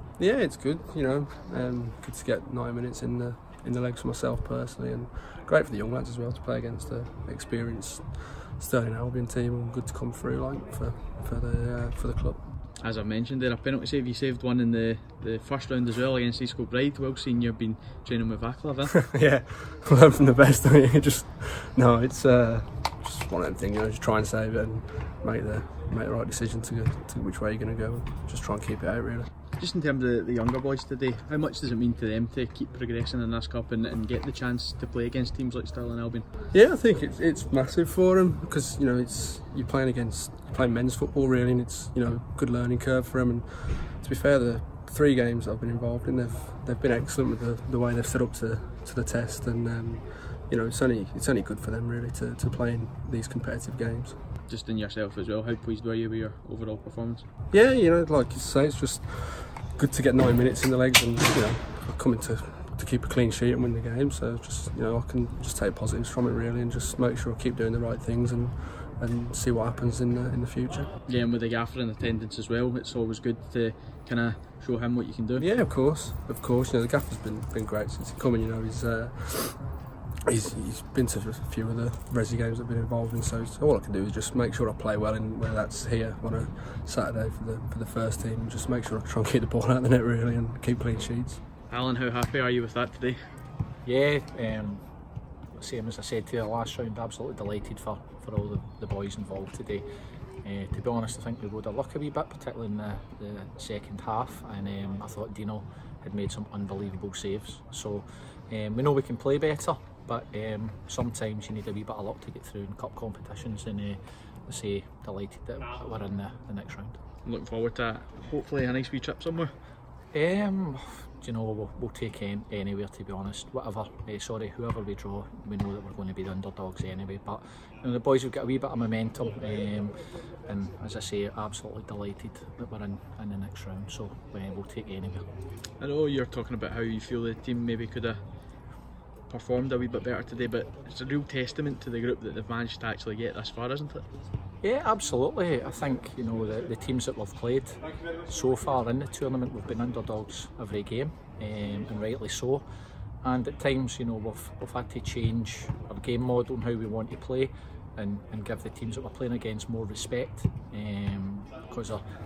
Yeah, it's good. You know, um, good to get nine minutes in the in the legs for myself personally, and great for the young lads as well to play against the experienced Stirling Albion team. And good to come through like for for the uh, for the club. As I mentioned, there a penalty save. You saved one in the, the first round as well against East Kilbride. Well seen you've been training with Vaclav, eh? yeah, learn from the best. Don't you? Just no, it's uh, just one of them things. You know, just try and save it and make the make the right decision to, go, to which way you're going to go. Just try and keep it out really. Just in terms of the younger boys today, how much does it mean to them to keep progressing in this cup and, and get the chance to play against teams like Stirling Albion? Yeah, I think it's, it's massive for them because you know it's you're playing against you're playing men's football really, and it's you know good learning curve for them. And to be fair, the three games I've been involved in, they've they've been excellent with the, the way they've set up to, to the test, and um, you know it's only it's only good for them really to, to play in these competitive games. Just in yourself as well, how pleased were you with your overall performance? Yeah, you know, like you say, it's just good to get nine minutes in the legs and you know coming to to keep a clean sheet and win the game. So just you know I can just take positives from it really and just make sure I keep doing the right things and and see what happens in the in the future. Yeah, and with the gaffer in attendance as well, it's always good to kind of show him what you can do. Yeah, of course, of course. You know the gaffer's been been great since he in. You know he's. Uh, He's, he's been to a few of the Resi games I've been involved in, so all I can do is just make sure I play well, and whether that's here on a Saturday for the for the first team, just make sure I try and keep the ball out of the net really and keep clean sheets. Alan, how happy are you with that today? Yeah, um, same as I said to the last round, absolutely delighted for, for all the, the boys involved today. Uh, to be honest, I think we rode a luck a wee bit, particularly in the, the second half, and um, I thought Dino had made some unbelievable saves. So um, we know we can play better, but um, sometimes you need a wee bit of luck to get through in cup competitions, and uh, I say delighted that we're in the, the next round. I'm looking forward to hopefully a nice wee trip somewhere. Um, do you know, we'll, we'll take any, anywhere to be honest. Whatever, eh, sorry, whoever we draw, we know that we're going to be the underdogs anyway. But you know, the boys have got a wee bit of momentum, um, and as I say, absolutely delighted that we're in, in the next round. So uh, we'll take anywhere. I know you're talking about how you feel the team maybe could have performed a wee bit better today, but it's a real testament to the group that they've managed to actually get this far, isn't it? Yeah, absolutely. I think you know the, the teams that we've played so far in the tournament, we've been underdogs every game, um, and rightly so. And at times, you know, we've we've had to change our game model and how we want to play, and, and give the teams that we're playing against more respect, um, because they're